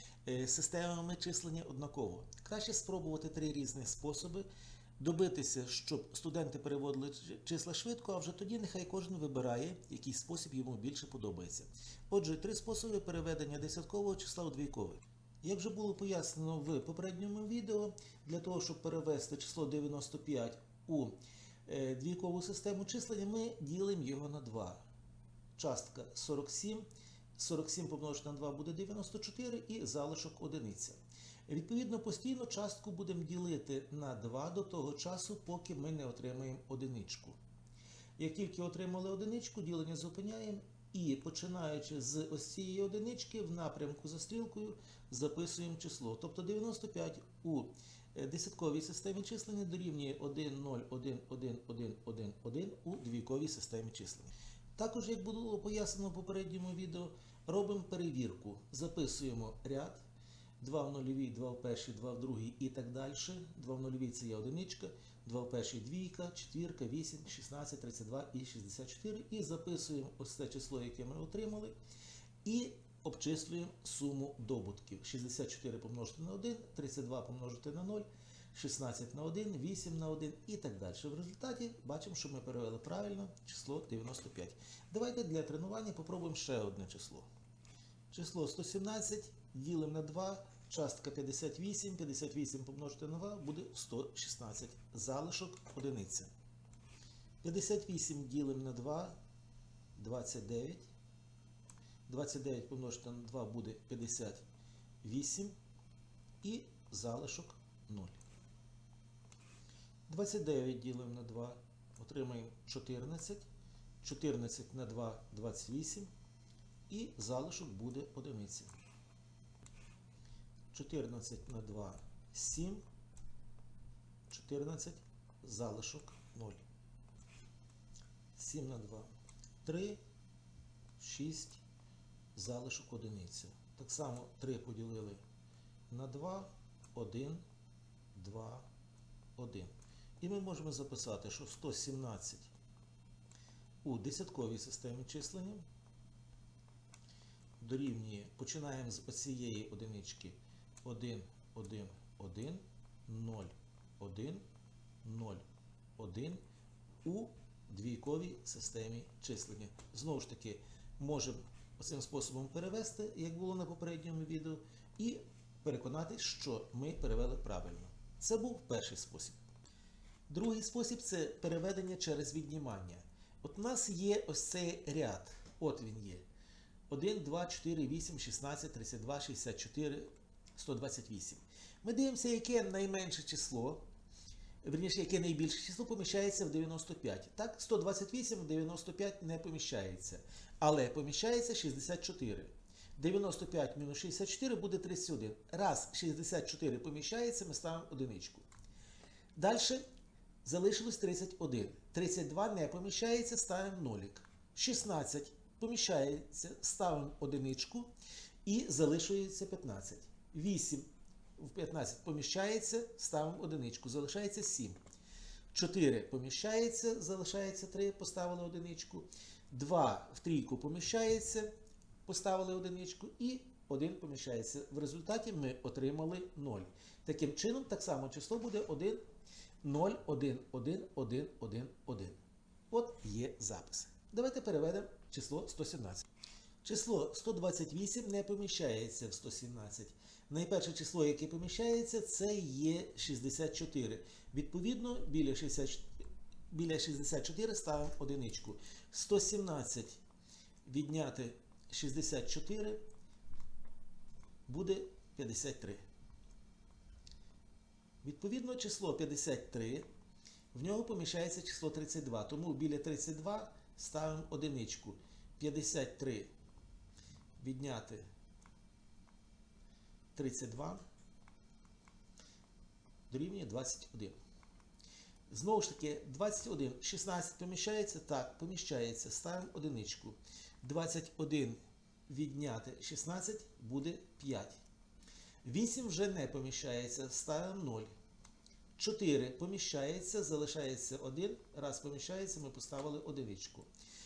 е, системами числення однаково. Краще спробувати три різні способи, добитися, щоб студенти переводили числа швидко, а вже тоді нехай кожен вибирає, який спосіб йому більше подобається. Отже, три способи переведення десяткового числа у двійкове. Як вже було пояснено в попередньому відео, для того, щоб перевести число 95 у е, двійкову систему числення, ми ділимо його на 2. Частка 47. 47 помножити на 2 буде 94 і залишок одиниця. Відповідно, постійно частку будемо ділити на 2 до того часу, поки ми не отримаємо одиничку. Як тільки отримали одиничку, ділення зупиняємо і починаючи з ось цієї одинички в напрямку за стрілкою записуємо число. Тобто 95 у е, десятковій системі числення дорівнює 1, 0, 1, 1, 1, 1, 1 у двійковій системі числення. Також, як було пояснено в попередньому відео, робимо перевірку. Записуємо ряд. 2 в нульовій, 2 в першій, 2 в другій і так далі. 2 в нульовій це є одиничка, 2 в першій двійка, четвірка, 8, 16, 32 і 64. І записуємо ось це число, яке ми отримали. І обчислюємо суму добутків. 64 помножити на 1, 32 помножити на 0, 16 на 1, 8 на 1 і так далі. В результаті бачимо, що ми перевели правильно число 95. Давайте для тренування попробуємо ще одне число. Число 117 ділимо на 2, частка 58, 58 помножити на 2 буде 116. Залишок одиниця. 58 ділимо на 2, 29. 29 помножити на 2 буде 58 і залишок 0. 29 ділимо на 2, отримаємо 14. 14 на 2 28 і залишок буде одиниця. 14 на 2 7. 14 залишок 0. 7 на 2 3. 6 залишок одиниця. Так само 3 поділили на 2, 1, 2, 1. І ми можемо записати, що 117 у десятковій системі числення дорівнює, починаємо з оцієї одинички 1, 1, 1, 0, 1, 0, 1 у двійковій системі числення. Знову ж таки, можемо цим способом перевести, як було на попередньому відео, і переконатись, що ми перевели правильно. Це був перший спосіб. Другий спосіб це переведення через віднімання. От у нас є ось цей ряд. От він є. 1, 2, 4, 8, 16, 32, 64, 128. Ми дивимося, яке найменше число, верніше, яке найбільше число поміщається в 95. Так, 128 в 95 не поміщається. Але поміщається 64. 95 мінус 64 буде 31. Раз 64 поміщається, ми ставимо одиничку. Далі залишилось 31. 32 не поміщається, ставимо нолик. 16 поміщається, ставимо одиничку і залишується 15. 8 в 15 поміщається, ставимо одиничку, залишається 7. 4 поміщається, залишається 3, поставили одиничку. 2 в трійку поміщається, поставили одиничку. І 1 поміщається. В результаті ми отримали 0. Таким чином, так само число буде 1, 0, 1, 1, 1, 1, 1. От є запис. Давайте переведемо число 117. Число 128 не поміщається в 117. Найперше число, яке поміщається, це є 64. Відповідно, біля 60, біля 64 ставимо одиничку. 117 відняти 64 буде 53. Відповідно, число 53, в нього поміщається число 32. Тому біля 32 ставимо одиничку. 53 відняти 32 дорівнює 21. Знову ж таки, 21, 16 поміщається? Так, поміщається. Ставимо одиничку. 21 відняти 16 буде 5. 8 вже не поміщається, ставимо 0. 4 поміщається, залишається 1. Раз поміщається, ми поставили одиничку.